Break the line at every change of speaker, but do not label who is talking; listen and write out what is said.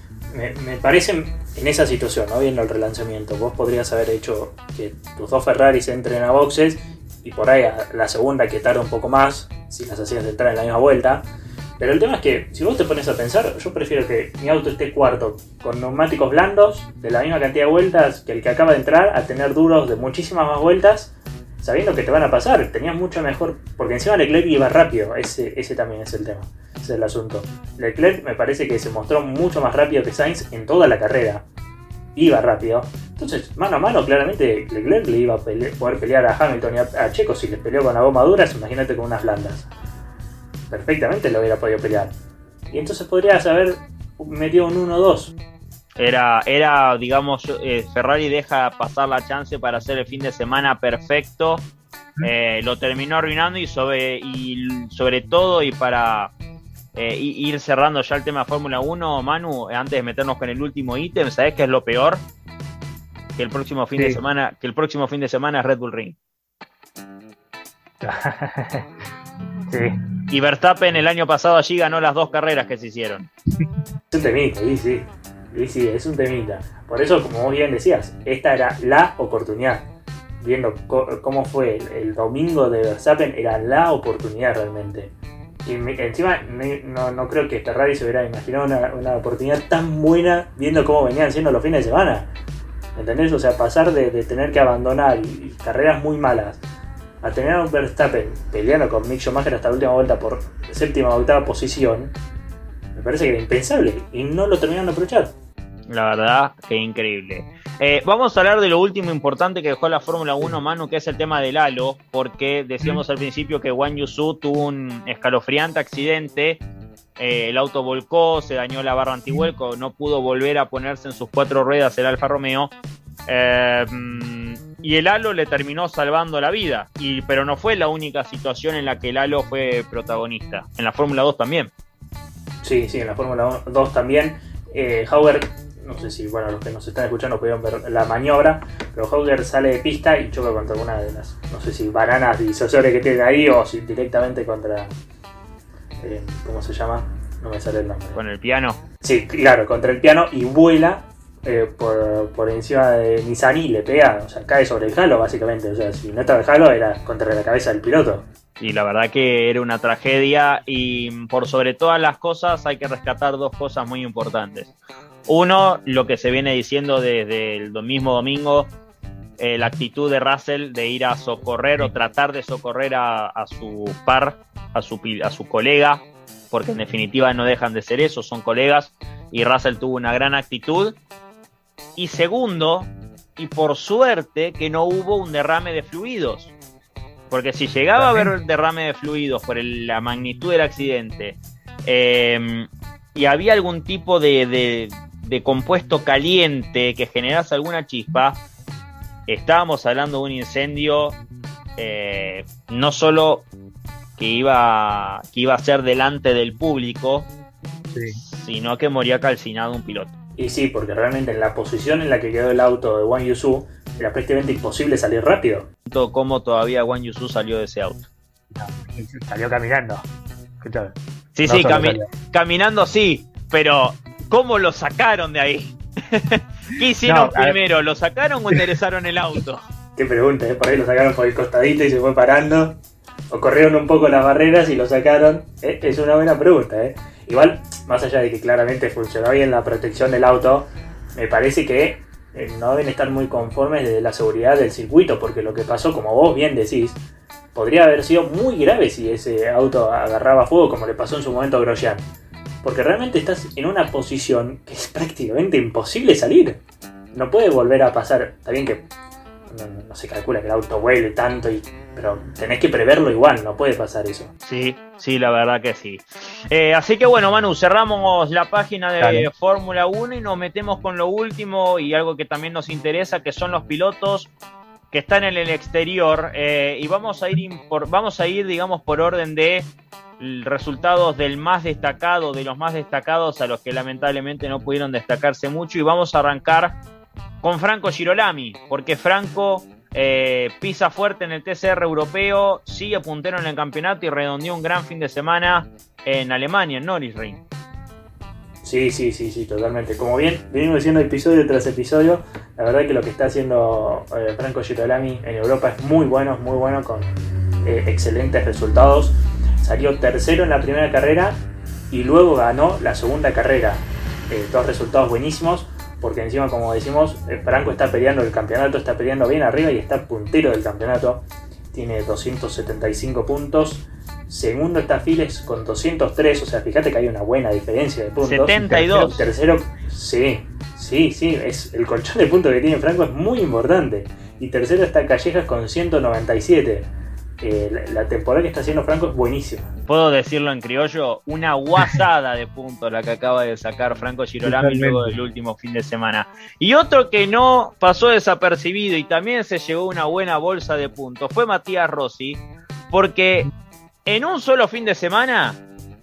me, parece en esa situación, ¿no? Viendo el relanzamiento, vos podrías haber hecho que tus dos Ferraris entren a boxes y por ahí a la segunda que tarda un poco más, si las hacías entrar en la misma vuelta, pero el tema es que, si vos te pones a pensar, yo prefiero que mi auto esté cuarto, con neumáticos blandos, de la misma cantidad de vueltas que el que acaba de entrar, a tener duros de muchísimas más vueltas, sabiendo que te van a pasar. Tenías mucho mejor, porque encima Leclerc iba rápido, ese, ese también es el tema, ese es el asunto. Leclerc me parece que se mostró mucho más rápido que Sainz en toda la carrera. Iba rápido. Entonces, mano a mano, claramente Leclerc le iba a poder pelear a Hamilton y a, Checo si les peleó con la goma duras, imagínate con unas blandas perfectamente lo hubiera podido pelear. Y entonces podrías haber metió un 1-2.
Era, era, digamos, eh, Ferrari deja pasar la chance para hacer el fin de semana perfecto. Eh, lo terminó arruinando y sobre, y sobre todo y para eh, ir cerrando ya el tema Fórmula 1, Manu, antes de meternos con el último ítem, ¿sabes qué es lo peor? Que el próximo fin de semana, que el próximo fin de semana es Red Bull Ring. sí. Y Verstappen el año pasado allí ganó las dos carreras que se hicieron.
Sí, sí. Sí, sí, es un temita. Por eso, como vos bien decías, esta era la oportunidad. Viendo cómo fue el, domingo de Verstappen, era la oportunidad realmente. Y encima, no, creo que Ferrari se hubiera imaginado una, oportunidad tan buena viendo cómo venían siendo los fines de semana. ¿Entendés? O sea, pasar de, tener que abandonar carreras muy malas a tener a un Verstappen peleando con Mick Schumacher hasta la última vuelta por séptima o octava posición, me parece que era impensable y no lo terminaron de aprovechar.
La verdad, que increíble. Eh, vamos a hablar de lo último importante que dejó la Fórmula 1, Manu, que es el tema del halo, porque decíamos al principio que Wang Yusu tuvo un escalofriante accidente. Eh, el auto volcó, se dañó la barra antivuelco, no pudo volver a ponerse en sus cuatro ruedas el Alfa Romeo. Eh, y el halo le terminó salvando la vida. Y, pero no fue la única situación en la que el halo fue protagonista. En la Fórmula 2 también.
Sí, sí, en la Fórmula 2 también. Eh, Hauer, no sé si bueno los que nos están escuchando pudieron ver la maniobra, pero Hauer sale de pista y choca contra una de las, no sé si bananas disuasores que tiene ahí o si directamente contra, eh, ¿cómo se llama? No me sale el nombre.
¿Con el piano?
Sí, claro, contra el piano y vuela eh, por, encima de Nizani le pega, o sea, cae sobre el jalo básicamente. O sea, si no estaba el jalo era contra la cabeza del piloto.
Y la verdad que era una tragedia y por sobre todas las cosas hay que rescatar dos cosas muy importantes. Uno, lo que se viene diciendo desde el mismo domingo, eh, la actitud de Russell de ir a socorrer o tratar de socorrer a, a su par, a su, a su colega, porque en definitiva no dejan de ser eso, son colegas, y Russell tuvo una gran actitud y segundo, y por suerte que no hubo un derrame de fluidos. Porque si llegaba a haber un derrame de fluidos por la magnitud del accidente em, y había algún tipo de, compuesto caliente que generase alguna chispa, estábamos hablando de un incendio eh, no solo que iba, que iba a ser delante del público, sino que moría calcinado un piloto.
Y sí, porque realmente en la posición en la que quedó el auto de Wang Yusu era prácticamente imposible salir rápido.
¿Cómo todavía Wang Yusu salió de ese auto?
salió caminando.
Sí, sí, caminando sí, pero ¿cómo lo sacaron de ahí? ¿Qué hicieron primero? ¿Lo sacaron o enderezaron el auto?
Qué pregunta, ¿eh? por ahí lo sacaron por el costadito y se fue parando. O corrieron un poco las barreras y lo sacaron. ¿Eh? Es una buena pregunta, ¿eh? Igual, más allá de que claramente funcionó bien la protección del auto, me parece que eh, no deben estar muy conformes de la seguridad del circuito, porque lo que pasó, como vos bien decís, podría haber sido muy grave si ese auto agarraba fuego, como le pasó en su momento a Grosjean. Porque realmente estás en una posición que es prácticamente imposible salir. No puede volver a pasar. Está bien que no, se calcula que el auto vuele tanto, y, pero tenés que preverlo igual, no puede pasar eso.
Sí, sí, la verdad que sí. Eh, así que bueno, Manu, cerramos la página de Fórmula 1 y nos metemos con lo último y algo que también nos interesa, que son los pilotos que están en el exterior eh, y vamos a ir por, vamos a ir digamos por orden de resultados del más destacado de los más destacados a los que lamentablemente no pudieron destacarse mucho y vamos a arrancar con Franco Girolami, porque Franco eh, pisa fuerte en el TCR europeo, sigue puntero en el campeonato y redondeó un gran fin de semana en Alemania, en Ring.
Sí, sí, sí, sí, totalmente. Como bien venimos diciendo episodio tras episodio, la verdad que lo que está haciendo eh, Franco Girolami en Europa es muy bueno, muy bueno, con eh, excelentes resultados. Salió tercero en la primera carrera y luego ganó la segunda carrera. dos resultados buenísimos porque encima, como decimos, eh, Franco está peleando el campeonato, está peleando bien arriba y está puntero del campeonato. Tiene 275 puntos. Segundo está Files con 203, o sea, fíjate que hay una buena diferencia de puntos.
72.
Tercero, sí, sí, sí, es, el colchón de puntos que tiene Franco es muy importante. Y tercero está Callejas con 197. Eh, la, temporada que está haciendo Franco es buenísima.
Puedo decirlo en criollo, una guasada de puntos la que acaba de sacar Franco Girolami luego del último fin de semana. Y otro que no pasó desapercibido y también se llevó una buena bolsa de puntos fue Matías Rossi, porque en un solo fin de semana